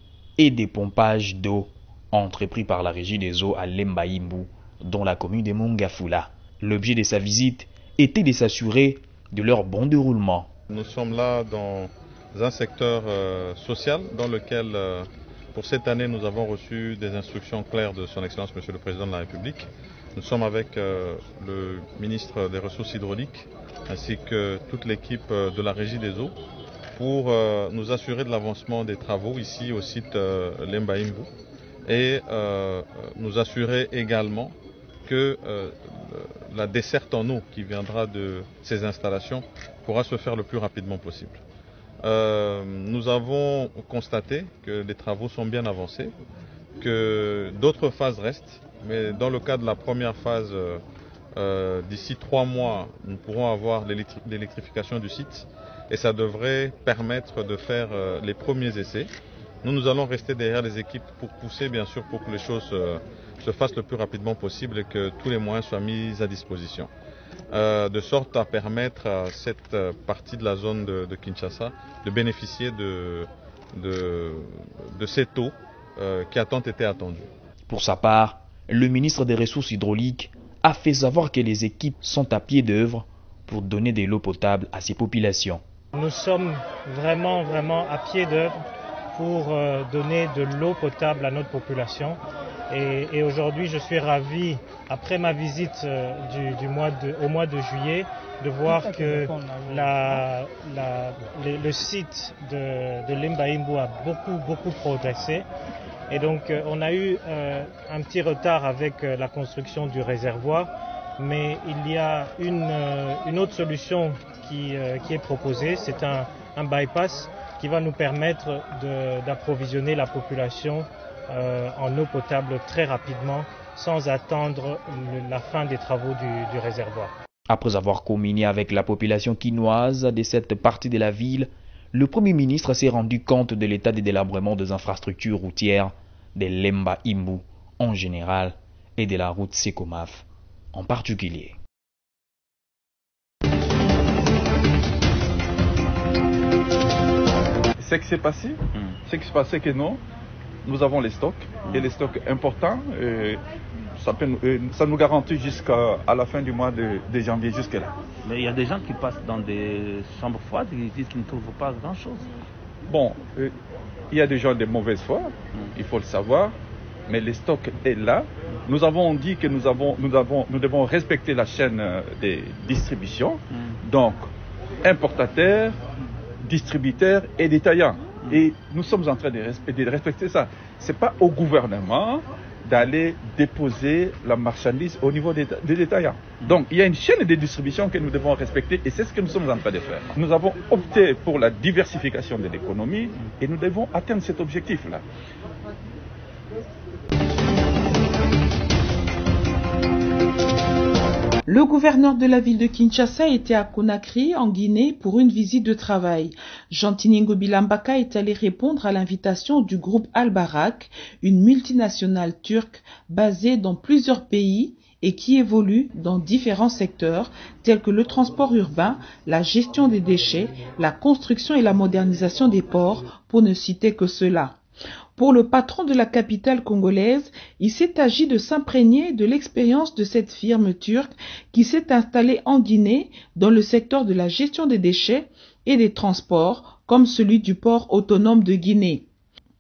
et des pompages d'eau entrepris par la régie des eaux à Lembaïmbou, dans la commune de Mungafula. L'objet de sa visite était de s'assurer de leur bon déroulement. Nous sommes là dans un secteur euh, social dans lequel, euh, pour cette année, nous avons reçu des instructions claires de Son Excellence Monsieur le Président de la République. Nous sommes avec euh, le ministre des Ressources hydrauliques ainsi que toute l'équipe de la Régie des eaux pour nous assurer de l'avancement des travaux ici au site Lembaimbu et nous assurer également que la desserte en eau qui viendra de ces installations pourra se faire le plus rapidement possible. Euh, nous avons constaté que les travaux sont bien avancés, que d'autres phases restent, mais dans le cas de la première phase, euh, euh, d'ici trois mois, nous pourrons avoir l'électrification du site et ça devrait permettre de faire les premiers essais. Nous, nous allons rester derrière les équipes pour pousser, bien sûr, pour que les choses se fassent le plus rapidement possible et que tous les moyens soient mis à disposition. Euh, de sorte à permettre à cette partie de la zone de, Kinshasa de bénéficier de, de, cette eau euh, qui a tant été attendue. Pour sa part, le ministre des Ressources hydrauliques a fait savoir que les équipes sont à pied d'œuvre pour donner de l'eau potable à ces populations. Nous sommes vraiment, vraiment à pied d'œuvre pour euh, donner de l'eau potable à notre population. Et, aujourd'hui, je suis ravi, après ma visite euh, du, mois de, au mois de juillet, de voir que le, site de, de Limbaimbu a beaucoup, beaucoup progressé. Et donc, euh, on a eu un petit retard avec la construction du réservoir, mais il y a une, autre solution qui, est proposée, c'est un, bypass qui va nous permettre d'approvisionner la population euh, en eau potable très rapidement sans attendre la fin des travaux du, réservoir. Après avoir communié avec la population quinoise de cette partie de la ville, le Premier ministre s'est rendu compte de l'état de délabrement des infrastructures routières de Lemba Imbu, en général et de la route Secomaf en particulier. Ce qui s'est passé, ce qui s'est passé que nous, nous avons les stocks, et les stocks importants, euh, ça, peut nous- ça nous garantit jusqu'à à la fin du mois de, de janvier, jusque-là. Mais il y a des gens qui passent dans des chambres froides et ils disent qu'ils ne trouvent pas grand-chose. Bon, euh, il y a des gens de mauvaise foi, il faut le savoir, mais le stock est là. Nous avons dit que nous, avons, nous, avons, nous devons respecter la chaîne euh, de distribution, donc importateurs, distributeurs et détaillants. Et nous sommes en train de, respe- de respecter ça. Ce n'est pas au gouvernement d'aller déposer la marchandise au niveau des, détaillants. Donc il y a une chaîne de distribution que nous devons respecter et c'est ce que nous sommes en train de faire. Nous avons opté pour la diversification de l'économie et nous devons atteindre cet objectif-là. Le gouverneur de la ville de Kinshasa était à Conakry, en Guinée, pour une visite de travail. Jean-Tiningo Bilambaka est allé répondre à l'invitation du groupe Al-Barak, une multinationale turque basée dans plusieurs pays et qui évolue dans différents secteurs tels que le transport urbain, la gestion des déchets, la construction et la modernisation des ports, pour ne citer que cela. Pour le patron de la capitale congolaise, il s'est agi de s'imprégner de l'expérience de cette firme turque qui s'est installée en Guinée dans le secteur de la gestion des déchets et des transports, comme celui du port autonome de Guinée.